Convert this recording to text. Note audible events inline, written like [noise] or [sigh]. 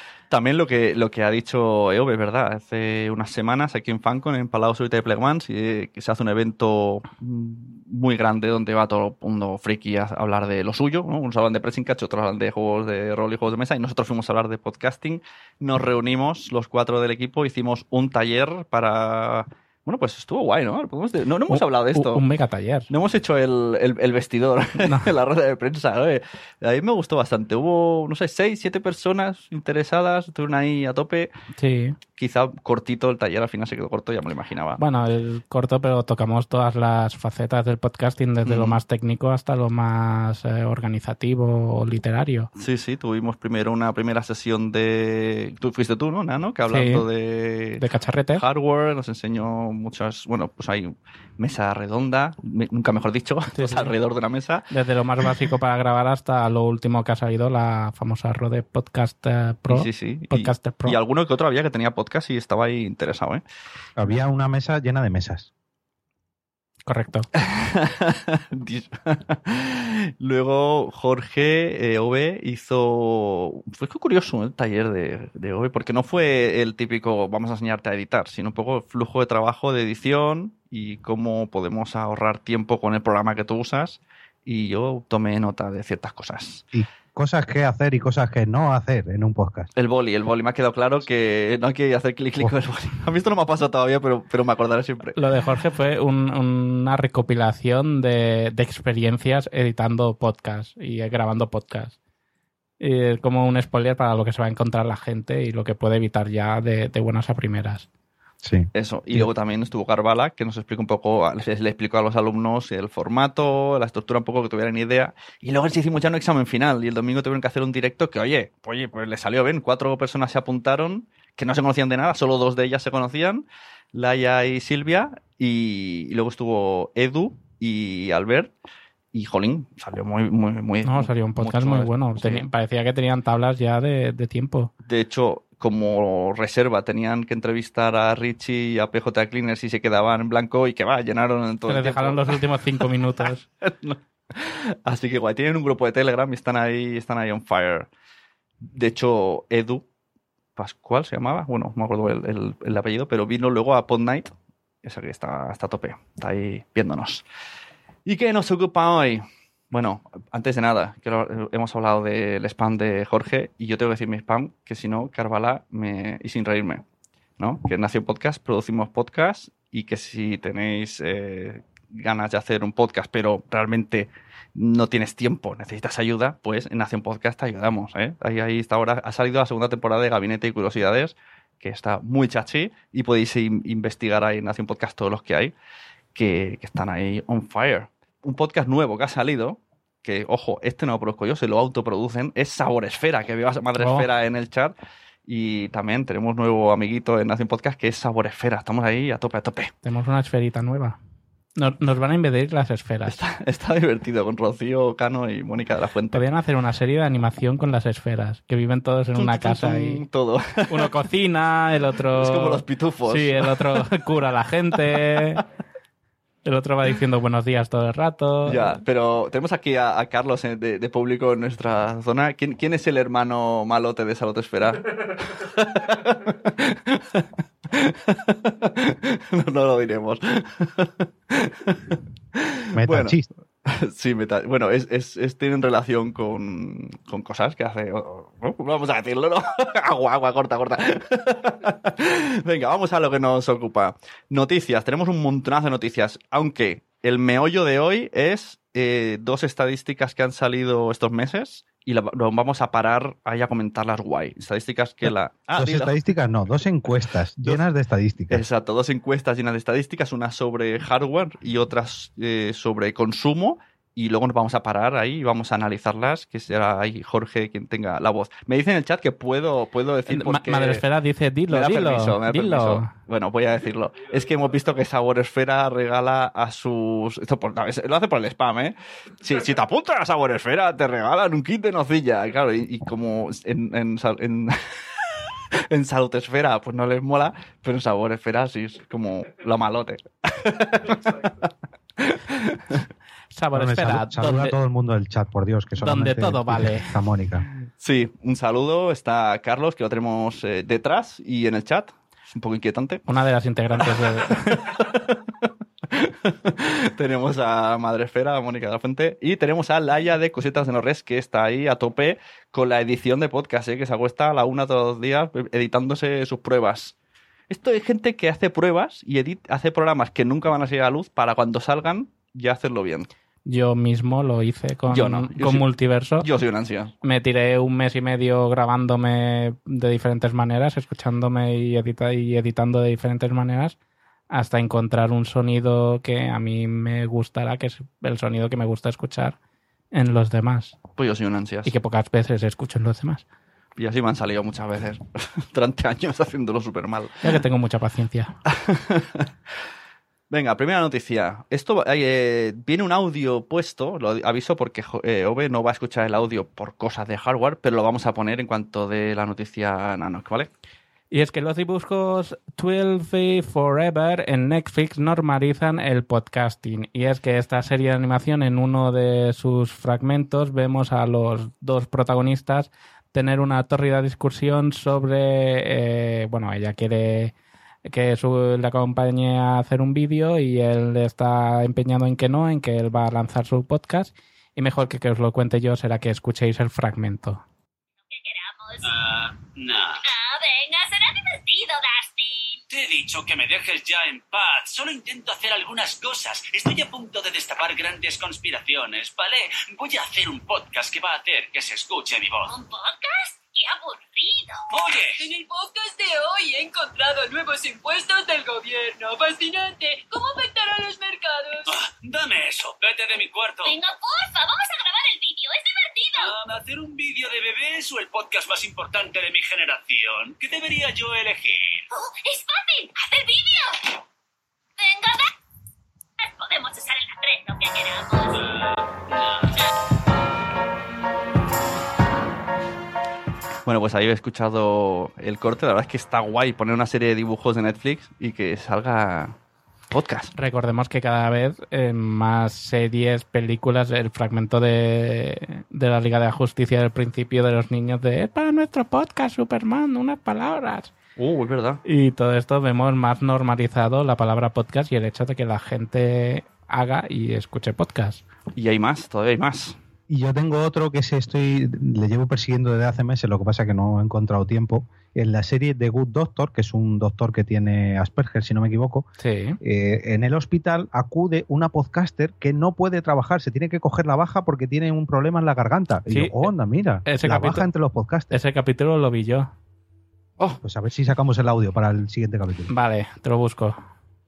También lo que, lo que ha dicho Eove, ¿verdad? Hace unas semanas aquí en Fancon, en Palau Solita de Plegmans, que se hace un evento muy grande donde va todo el mundo friki a hablar de lo suyo. ¿no? Unos hablan de pressing catch, otros hablan de juegos de rol y juegos de mesa, y nosotros fuimos a hablar de podcasting. Nos reunimos los cuatro del equipo, hicimos un taller para bueno, pues estuvo guay, ¿no? No, no hemos hablado de esto. Un mega taller. No hemos hecho el, el, vestidor [laughs] [laughs] en la rueda de prensa. ¿no? A mí me gustó bastante. Hubo, no sé, seis, siete personas interesadas. Estuvieron ahí a tope. Sí. Quizá cortito el taller, al final se quedó corto, ya me lo imaginaba. Bueno, el corto, pero tocamos todas las facetas del podcasting, desde lo más técnico hasta lo más eh, organizativo o literario. Sí, sí, tuvimos primero una primera sesión de... Tú fuiste tú, ¿no, Nano? Que hablando de... De cacharrete. Hardware, nos enseñó muchas, bueno, pues hay mesa redonda, nunca mejor dicho, [laughs] alrededor de una mesa. Desde lo más básico para grabar hasta lo último que ha salido, la famosa Rode Podcast eh, Pro. Sí, sí. Podcaster y, Pro. Y alguno que otro había que tenía podcast y estaba ahí interesado, ¿eh? Había una mesa llena de mesas. Correcto. [laughs] Luego Jorge eh, hizo. Fue curioso el taller de, de porque no fue el típico vamos a enseñarte a editar, sino un poco el flujo de trabajo de edición y cómo podemos ahorrar tiempo con el programa que tú usas. Y yo tomé nota de ciertas cosas cosas que hacer y cosas que no hacer en un podcast. El boli, el boli. Me ha quedado claro que no hay que hacer clic clic con el boli. A mí esto no me ha pasado todavía, pero, pero me acordaré siempre. Lo de Jorge fue una recopilación de, experiencias editando podcast y grabando podcast. Y como un spoiler para lo que se va a encontrar la gente y lo que puede evitar ya de buenas a primeras. Eso. Y luego también estuvo Carvala, que nos explica un poco, le explicó a los alumnos el formato, la estructura un poco, que tuvieran idea. Y luego les hicimos ya un examen final y el domingo tuvieron que hacer un directo que, oye, oye, pues le salió bien. Cuatro personas se apuntaron, que no se conocían de nada, solo dos de ellas se conocían, Laia y Silvia. Y, luego estuvo Edu y Albert. Y Jolín, salió muy, muy, muy. No, salió un podcast muy bueno. parecía que tenían tablas ya de, de tiempo. De hecho, como reserva tenían que entrevistar a Richie y a PJ Cleaners y se quedaban en blanco y que va, llenaron en todo Se les dejaron los últimos cinco minutos. [laughs] Así que guay, tienen un grupo de Telegram y están ahí, están ahí on fire. De hecho, Edu Pascual se llamaba, bueno, no me acuerdo el, apellido, pero vino luego a Pod Night, esa que está, está a tope, está ahí viéndonos. ¿Y qué nos ocupa hoy? Bueno, antes de nada, hemos hablado del spam de Jorge y yo tengo que decir mi spam, que si no, Carvala me, y sin reírme, ¿no? Que en Nación Podcast producimos podcast y que si tenéis eh, ganas de hacer un podcast, pero realmente no tienes tiempo, necesitas ayuda, pues en Nación Podcast te ayudamos. ¿eh? Ahí, ahí está ahora, ha salido la segunda temporada de Gabinete y Curiosidades, que está muy chachi y podéis investigar ahí en Nación Podcast todos los que hay, que, que están ahí on fire. Un podcast nuevo que ha salido, que, ojo, este no lo produzco yo, se lo autoproducen, es Sabor Esfera, que veo a Madre oh. Esfera en el chat. Y también tenemos nuevo amiguito en Nación Podcast que es Sabor Esfera. Estamos ahí a tope, a tope. Tenemos una esferita nueva. Nos, van a invadir las esferas. Está, divertido con Rocío, Cano y Mónica de la Fuente. Podrían hacer una serie de animación con las esferas, que viven todos en una casa y todo. Uno cocina, el otro. [laughs] Es como los pitufos. Sí, el otro [laughs] cura a la gente. [laughs] El otro va diciendo buenos días todo el rato. Ya, pero tenemos aquí a, Carlos de, público en nuestra zona. ¿Quién, ¿Quién, es el hermano malote de Salotesfera? [laughs] no, no lo diremos. Metachista. [laughs] Sí, bueno, es, es, tienen relación con, con, cosas que hace. Vamos a decirlo, ¿no? [laughs] agua, agua, corta, corta. [laughs] Venga, vamos a lo que nos ocupa. Noticias, tenemos un montonazo de noticias, aunque el meollo de hoy es eh, dos estadísticas que han salido estos meses y lo vamos a parar ahí a comentar las guay. Estadísticas que la... Ah, dos estadísticas, no, dos encuestas llenas de estadísticas. Exacto, dos encuestas llenas de estadísticas, una sobre hardware y otras eh, sobre consumo y luego nos vamos a parar ahí y vamos a analizarlas, que será ahí Jorge quien tenga la voz. Me dice en el chat que puedo, puedo decir porque... Madresfera dice, dilo, me dilo, permiso, me da Permiso. Bueno, voy a decirlo. Es que hemos visto que Sabor Esfera regala a sus... Esto lo hace por el spam, ¿eh? Si, si te apuntas a Sabor Esfera, te regalan un kit de nocilla. Claro, y, como en... en, en... [laughs] en Salud Esfera, pues no les mola, pero en Sabor Esfera sí es como lo malote. [laughs] Sabor, espera. Saluda a todo el mundo del chat, por Dios, que Donde todo vale. Mónica. Sí, un saludo. Está Carlos, que lo tenemos eh, detrás y en el chat. Es un poco inquietante. Una de las integrantes de... [laughs] tenemos a Madrefera, a Mónica de la Fuente, y tenemos a Laia de Cositas de No Res, que está ahí a tope con la edición de podcast, ¿eh? que se acuesta a la una todos los días editándose sus pruebas. Esto es gente que hace pruebas y edit, hace programas que nunca van a salir a la luz para cuando salgan ya hacerlo bien. Yo mismo lo hice con, Yo no, yo con sí. Multiverso. Yo soy una ansia. Me tiré un mes y medio grabándome de diferentes maneras, escuchándome y, edita- y editando de diferentes maneras, hasta encontrar un sonido que a mí me gustará, que es el sonido que me gusta escuchar en los demás. Pues yo soy una ansia. Y que pocas veces escucho en los demás. Y así me han salido muchas veces. [laughs] Durante años haciéndolo súper mal. Ya que tengo mucha paciencia. [laughs] Venga, primera noticia. Esto eh, viene un audio puesto, lo aviso porque eh, Ove no va a escuchar el audio por cosas de hardware, pero lo vamos a poner en cuanto de la noticia Nanoc, ¿vale? Y es que los dibujos 12 Forever en Netflix normalizan el podcasting. Y es que esta serie de animación, en uno de sus fragmentos, vemos a los dos protagonistas tener una tórrida discusión sobre. eh, bueno, ella quiere que su, le acompañe a hacer un vídeo y él está empeñado en que no, en que él va a lanzar su podcast. Y mejor que que os lo cuente yo será que escuchéis el fragmento. Ah, no. Ah, venga, será divertido, Dustin. Te he dicho que me dejes ya en paz. Solo intento hacer algunas cosas. Estoy a punto de destapar grandes conspiraciones, ¿vale? Voy a hacer un podcast que va a hacer que se escuche mi voz. ¿Un podcast? ¡Qué aburrido! Oye, En el podcast de hoy he encontrado nuevos impuestos del gobierno. Fascinante. ¿Cómo afectará a los mercados? ah, dame eso. Vete de mi cuarto. Venga, porfa, vamos a grabar el vídeo. ¡Es divertido! Ah, ¿Hacer un vídeo de bebés o el podcast más importante de mi generación? ¿Qué debería yo elegir? ¡Oh, ¡Es fácil! ¡Haz el vídeo! ¡Venga, da! Podemos usar el tren lo que queramos. Bueno, pues ahí he escuchado el corte. La verdad es que está guay poner una serie de dibujos de Netflix y que salga podcast. Recordemos que cada vez en más series, películas, el fragmento de, de la Liga de la Justicia del principio de los niños de es para nuestro podcast, Superman, unas palabras. Uh, es verdad. Y todo esto vemos más normalizado la palabra podcast y el hecho de que la gente haga y escuche podcast. Y hay más, todavía hay más. Y yo tengo otro que se estoy, le llevo persiguiendo desde hace meses, lo que pasa es que no he encontrado tiempo. En la serie The Good Doctor, que es un doctor que tiene Asperger, si no me equivoco, Sí. eh, en el hospital acude una podcaster que no puede trabajar, se tiene que coger la baja porque tiene un problema en la garganta. Y Sí, yo, onda, mira, ese la baja entre los podcasters. Ese capítulo lo vi yo. Oh, Pues a ver si sacamos el audio para el siguiente capítulo. Vale, te lo busco.